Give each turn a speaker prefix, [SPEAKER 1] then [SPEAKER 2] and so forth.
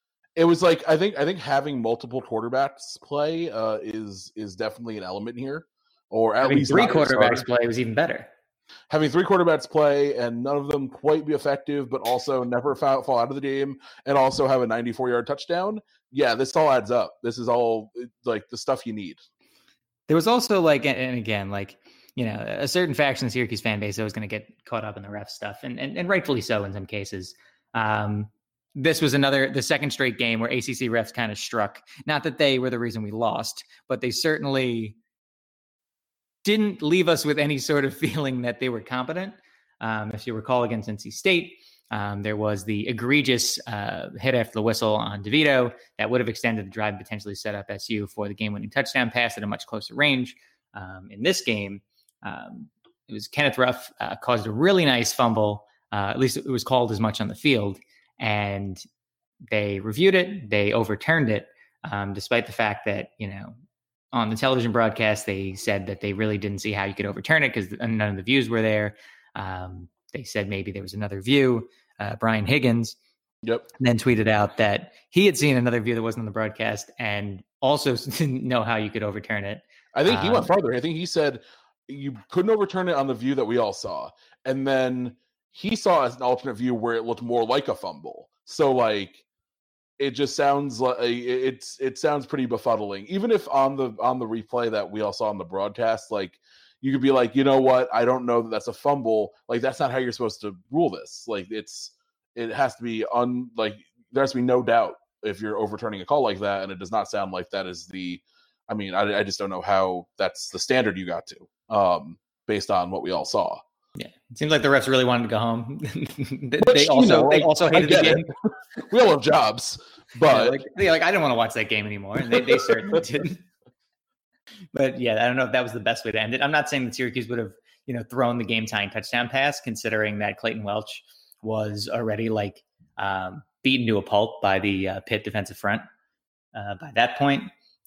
[SPEAKER 1] it was like I think I think having multiple quarterbacks play uh is is definitely an element here. Or at
[SPEAKER 2] Having
[SPEAKER 1] least
[SPEAKER 2] three quarterbacks play was even better.
[SPEAKER 1] having three quarterbacks play and none of them quite be effective, but also never fall, fall out of the game and also have a 94 yard touchdown. Yeah, this all adds up. This is all like the stuff you need.
[SPEAKER 2] There was also like, and- again, like you know, a certain faction of Syracuse fan base that was going to get caught up in the ref stuff, and, and and rightfully so in some cases. Um, this was another the second straight game where ACC refs kind of struck. Not that they were the reason we lost, but they certainly didn't leave us with any sort of feeling that they were competent. Um, if you recall, against NC State, um, there was the egregious uh, hit after the whistle on DeVito that would have extended the drive, potentially set up SU for the game-winning touchdown pass at a much closer range. Um, in this game, um, it was Kenneth Ruff uh, caused a really nice fumble. Uh, at least it was called as much on the field, and they reviewed it. They overturned it, um, despite the fact that you know on the television broadcast they said that they really didn't see how you could overturn it because none of the views were there. Um, they said maybe there was another view. Uh, Brian Higgins
[SPEAKER 1] Yep.
[SPEAKER 2] then tweeted out that he had seen another view that wasn't on the broadcast and also didn't know how you could overturn it.
[SPEAKER 1] I think he
[SPEAKER 2] Um,
[SPEAKER 1] went farther. I think he said you couldn't overturn it on the view that we all saw. And then he saw an alternate view where it looked more like a fumble. So like it just sounds like it's it sounds pretty befuddling. Even if on the on the replay that we all saw on the broadcast, like you could be like, you know what, I don't know that that's a fumble. Like that's not how you're supposed to rule this. Like it's it has to be un like there has to be no doubt if you're overturning a call like that, and it does not sound like that is the. I mean, I, I just don't know how that's the standard you got to, um, based on what we all saw.
[SPEAKER 2] Yeah, it seems like the refs really wanted to go home. they,
[SPEAKER 1] Which,
[SPEAKER 2] they
[SPEAKER 1] you
[SPEAKER 2] also
[SPEAKER 1] know,
[SPEAKER 2] they also hated the game.
[SPEAKER 1] it. We all have jobs,
[SPEAKER 2] Yeah,
[SPEAKER 1] but
[SPEAKER 2] like, they're like I didn't want to watch that game anymore, and they, they certainly didn't. But yeah, I don't know if that was the best way to end it. I'm not saying that Syracuse would have, you know, thrown the game tying touchdown pass, considering that Clayton Welch was already like um, beaten to a pulp by the uh, Pitt defensive front. Uh, by that point,